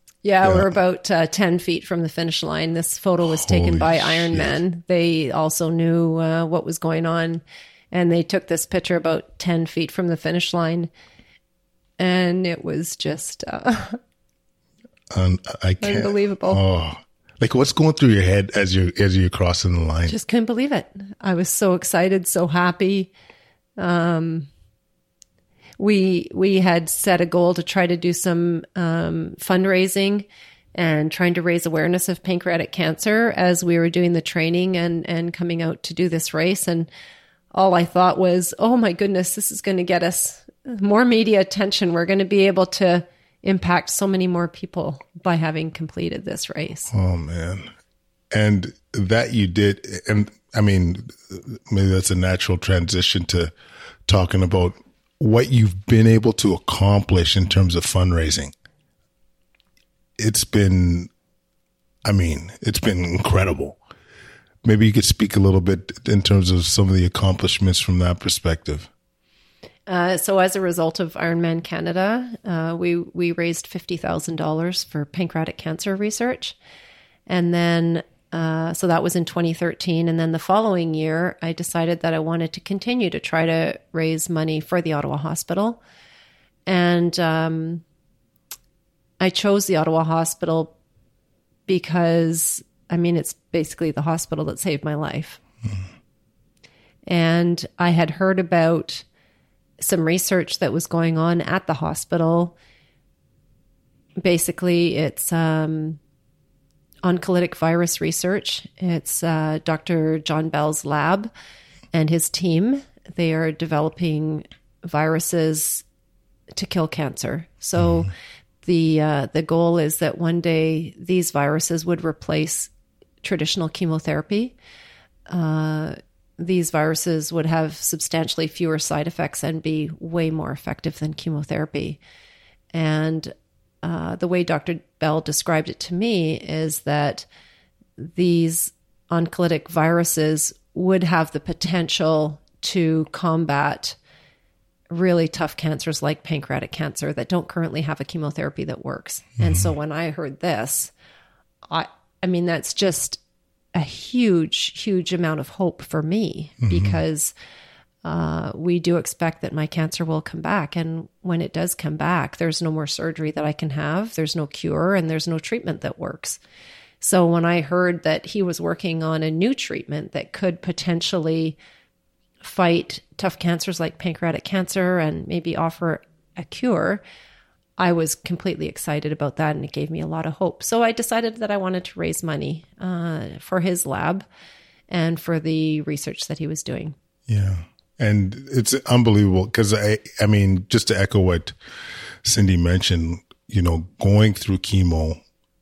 Yeah, we're about uh, 10 feet from the finish line. This photo was taken Holy by shit. Ironman. They also knew uh, what was going on, and they took this picture about 10 feet from the finish line. And it was just uh, Un- i can't unbelievable. Oh, like what's going through your head as you're as you're crossing the line? Just couldn't believe it. I was so excited, so happy. Um, we we had set a goal to try to do some um, fundraising and trying to raise awareness of pancreatic cancer as we were doing the training and and coming out to do this race and all I thought was oh my goodness this is going to get us more media attention we're going to be able to impact so many more people by having completed this race oh man, and that you did, and I mean, maybe that's a natural transition to talking about what you've been able to accomplish in terms of fundraising. It's been, I mean, it's been incredible. Maybe you could speak a little bit in terms of some of the accomplishments from that perspective. Uh, so as a result of Ironman Canada, uh, we we raised fifty thousand dollars for pancreatic cancer research, and then uh, so that was in 2013. And then the following year, I decided that I wanted to continue to try to raise money for the Ottawa Hospital, and um, I chose the Ottawa Hospital because I mean it's basically the hospital that saved my life, and I had heard about some research that was going on at the hospital. Basically, it's um, oncolytic virus research. It's uh, Dr. John Bell's lab and his team. They are developing viruses to kill cancer. So the uh, the goal is that one day these viruses would replace traditional chemotherapy these viruses would have substantially fewer side effects and be way more effective than chemotherapy. And uh, the way Dr. Bell described it to me is that these oncolytic viruses would have the potential to combat really tough cancers like pancreatic cancer that don't currently have a chemotherapy that works. And so when I heard this, I I mean that's just a huge huge amount of hope for me because uh, we do expect that my cancer will come back. And when it does come back there's no more surgery that I can have. There's no cure and there's no treatment that works. So when I heard that he was working on a new treatment that could potentially fight tough cancers like pancreatic cancer and maybe offer a cure, I was completely excited about that and it gave me a lot of hope. So I decided that I wanted to raise money uh, for his lab and for the research that he was doing. Yeah. And it's unbelievable because I, I mean, just to echo what Sindy mentioned, you know, going through chemo